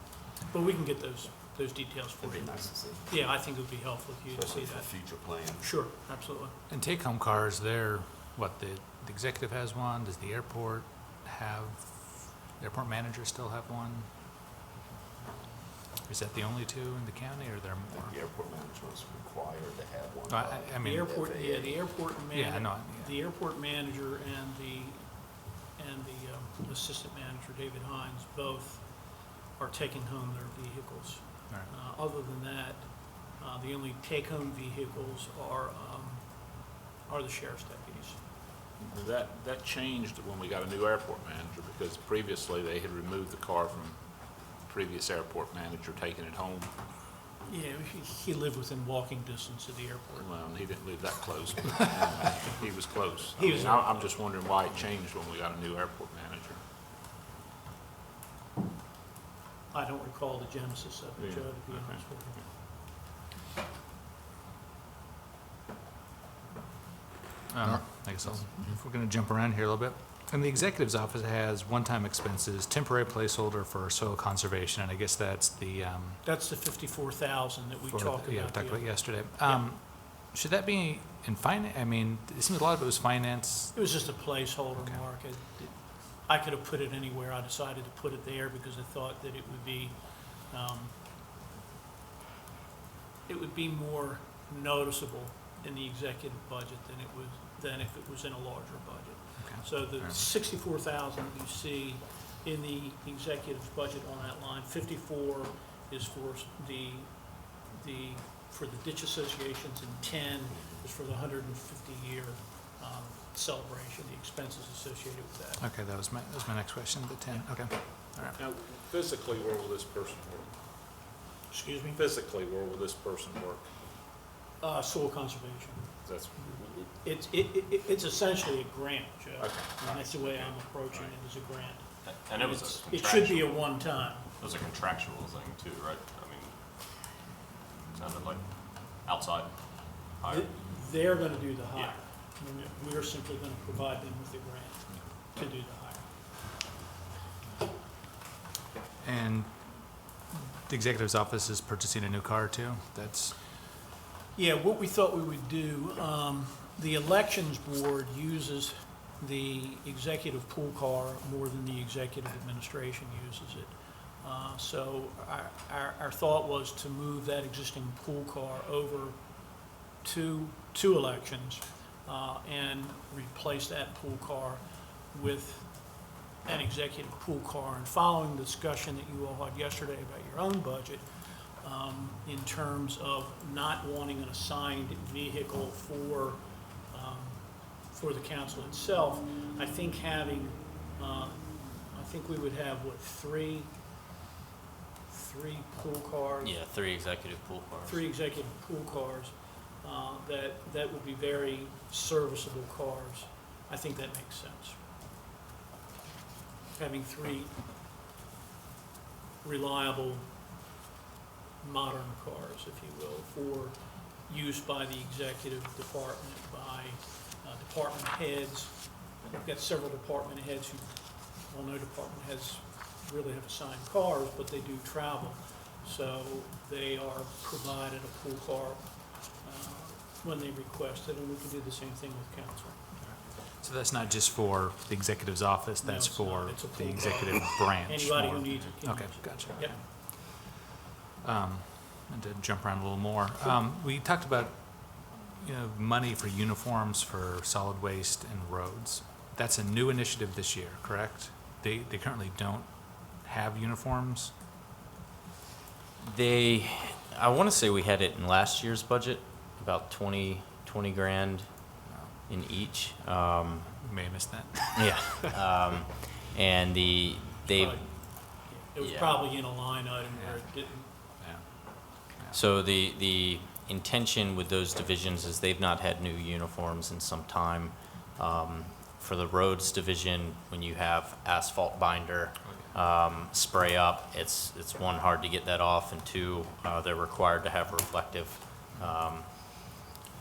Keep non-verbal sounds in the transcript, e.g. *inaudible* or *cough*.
But we can get those, those details for it'd you. be nice to see, Yeah, I think it would be helpful if you to especially see for that. future plans. Sure, absolutely. And take-home cars, they're, what, the the executive has one, does the airport have, the airport manager still have one? Is that the only two in the county, or are there I more? think the airport manager was required to have one. No, I, I- I The mean, airport, yeah, the airport man. Yeah, I know, yeah. The airport manager and the, and the um, assistant manager, David Hines, both are taking home their vehicles. all right. Uh, Other than that, uh, the only take-home vehicles are, um, are the sheriff's deputies. That, that changed when we got a new airport manager, because previously they had removed the car from the previous airport manager, taking it home. Yeah, he- he lived within walking distance of the airport. Well, and he didn't live that close, but uh, he was close. I He was- mean, I- I'm just wondering why it changed when we got a new airport manager. I don't recall the genesis of it, Yeah, Joe, to be okay. honest with you. Um, I guess I'll, if we're gonna jump around here a little bit. And the executive's office has one-time expenses, temporary placeholder for soil conservation, and I guess that's the, um, That's the fifty-four thousand that we for the- talked Yeah, we about. talked the- about yesterday. Um, should that be in finance? I mean, it seems a lot of it was finance. It was just a placeholder, Okay. Mark. It- it- I could have put it anywhere. I decided to put it there because I thought that it would be, um, it would be more noticeable in the executive budget than it was, than if it was in a larger budget. Okay. So the Fair. sixty-four thousand that you see in the executive's budget on that line, fifty-four is for s- the, the, for the ditch associations, and ten is for the hundred and fifty-year, um, celebration, the expenses associated with that. Okay, that was my, that was my next question, the ten, okay. All right. Now, physically, where will this person work? Excuse me? Physically, where will this person work? Uh, soil conservation. That's, It's, it, it, it's essentially a grant, Joe. And that's the way I'm approaching it, is a grant. And it was a It should be contractual, a one-time. it was a contractual thing too, right? I mean, sounded like outside hire. Th- They're gonna do the hire. Yeah. And We're simply gonna provide them with the grant to do the hire. And the executive's office is purchasing a new car too? That's, Yeah, what we thought we would do, um, the elections board uses the executive pool car more than the executive administration uses it. Uh, so our, our, our thought was to move that existing pool car over two, two elections, uh, and replace that pool car with an executive pool car. And following the discussion that you all had yesterday about your own budget, um, in terms of not wanting an assigned vehicle for, um, for the council itself, I think having, uh, I think we would have, what, three, three pool cars? Yeah, three executive pool cars. three executive pool cars, uh, that, that would be very serviceable cars. I think that makes sense. Having three reliable, modern cars, if you will, for use by the executive department, by uh, department heads. We've got several department heads who, well, no department heads really have assigned cars, but they do travel. So they are provided a pool car uh, when they request it, and we can do the same thing with council. so that's not just for the executive's office, No, that's it's not. for It's a pool the car. executive branch? Anybody more who than- needs it can Okay, use it. gotcha. Yep. And to jump around a little more, um, we talked about, you know, money for uniforms for solid waste and roads. That's a new initiative this year, correct? They, they currently don't have uniforms? They, I want to say we had it in last year's budget, about 20, 20 grand uh, in each. Um, We may have missed that. *laughs* yeah. *laughs* Um, and the, they, Probably- It was Yeah. probably in a line item where it Yeah. didn't, Yeah. so the, the intention with those divisions is they've not had new uniforms in some time. Um, for the roads division, when you have asphalt binder, um, spray up, it's, it's one, hard to get that off, and two, uh, they're required to have reflective, um,